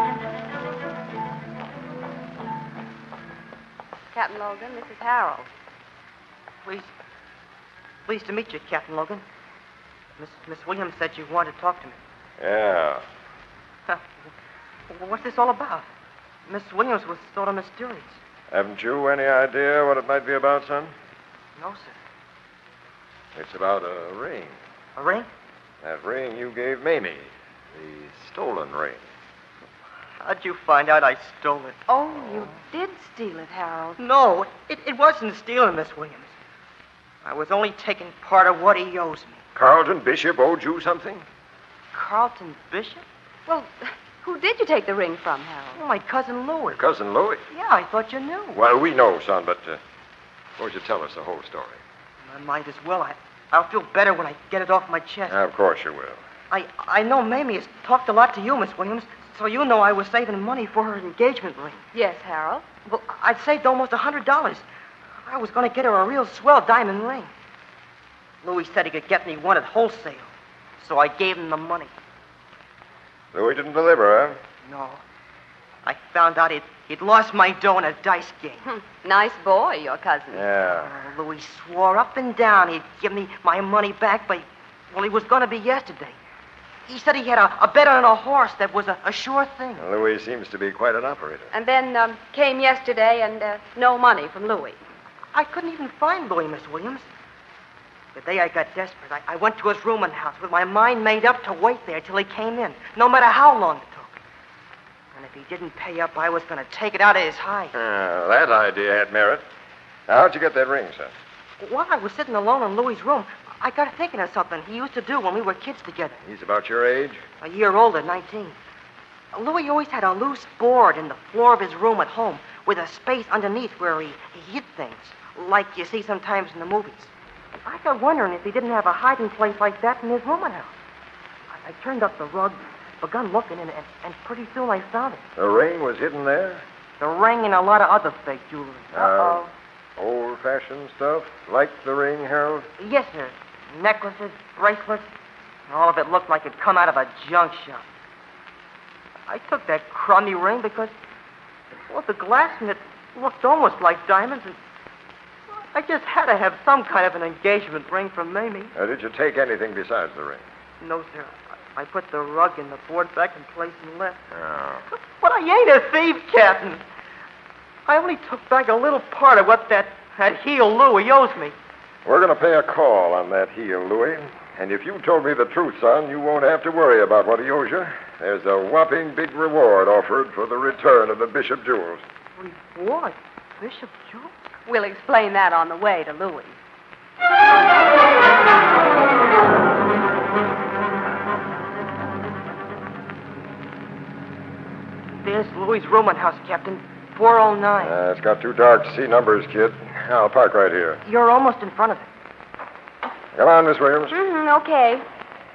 Captain Logan, this is Harold. Pleased, pleased to meet you, Captain Logan. Miss, Miss Williams said you wanted to talk to me. Yeah. Huh. Well, What's this all about? Miss Williams was sort of mysterious. Haven't you any idea what it might be about, son? No, sir. It's about a ring. A ring? That ring you gave Mamie. The stolen ring. How'd you find out I stole it? Oh, you did steal it, Harold. No, it, it wasn't stealing, Miss Williams. I was only taking part of what he owes me. Carlton Bishop owed you something? Carlton Bishop? Well, who did you take the ring from, Harold? Oh, my cousin Louis. Cousin Louis. Yeah, I thought you knew. Well, we know, son, but uh, suppose you tell us the whole story. I might as well. I, I'll feel better when I get it off my chest. Uh. of course you will. I, I know Mamie has talked a lot to you, Miss Williams, so you know I was saving money for her engagement ring. Yes, Harold. Well, I saved almost a hundred dollars. I was going to get her a real swell diamond ring. Louis said he could get me one at wholesale, so I gave him the money. Louis didn't deliver, huh? No, I found out he'd, he'd lost my dough in a dice game. Hmm, Nice boy, your cousin. Yeah. Oh, Louis swore up and down he'd give me my money back, but well, it was going to be yesterday. He said he had a, a bet on a horse that was a, a sure thing. Louis seems to be quite an operator. And then um, came yesterday and uh, no money from Louis. I couldn't even find Louis, Miss Williams. The day I got desperate, I, I went to his rooming house with my mind made up to wait there till he came in, no matter how long it took. And if he didn't pay up, I was going to take it out of his hide. Ah, that idea had merit. Now, how'd you get that ring, son? While I was sitting alone in Louis's room, I got thinking of something he used to do when we were kids together, He's about your age. a year older, 19. Louis always had a loose board in the floor of his room at home with a space underneath where he, he hid things, like you see sometimes in the movies. I got wondering if he didn't have a hiding place like that in his woman house. I, I turned up the rug, begun looking, and, and, and pretty soon I found it. The ring was hidden there? The ring and a lot of other fake jewelry. Uh, Old fashioned stuff? Like the ring, Harold? Yes, sir. Necklaces, bracelets, and all of it looked like it'd come out of a junk shop. I took that crummy ring because it was the glass and it looked almost like diamonds, and I just had to have some kind of an engagement ring from Mamie. Uh, did you take anything besides the ring? No, sir. I I put the rug and the board back in place and left. No. But I ain't a thief, Captain. I only took back a little part of what that, that heel Louie owes me. We're going to pay a call on that heel, Louis. And if you told me the truth, son, you won't have to worry about what he owes you. There's a whopping big reward offered for the return of the Bishop jewels. Reward? Bishop Jewel? We'll explain that on the way to Louis. There's Louie's rooming house, Captain. 409. Uh, it's got too dark to see numbers, kid. I'll park right here. You're almost in front of it. Come on, Miss Williams. Mm-hmm, okay.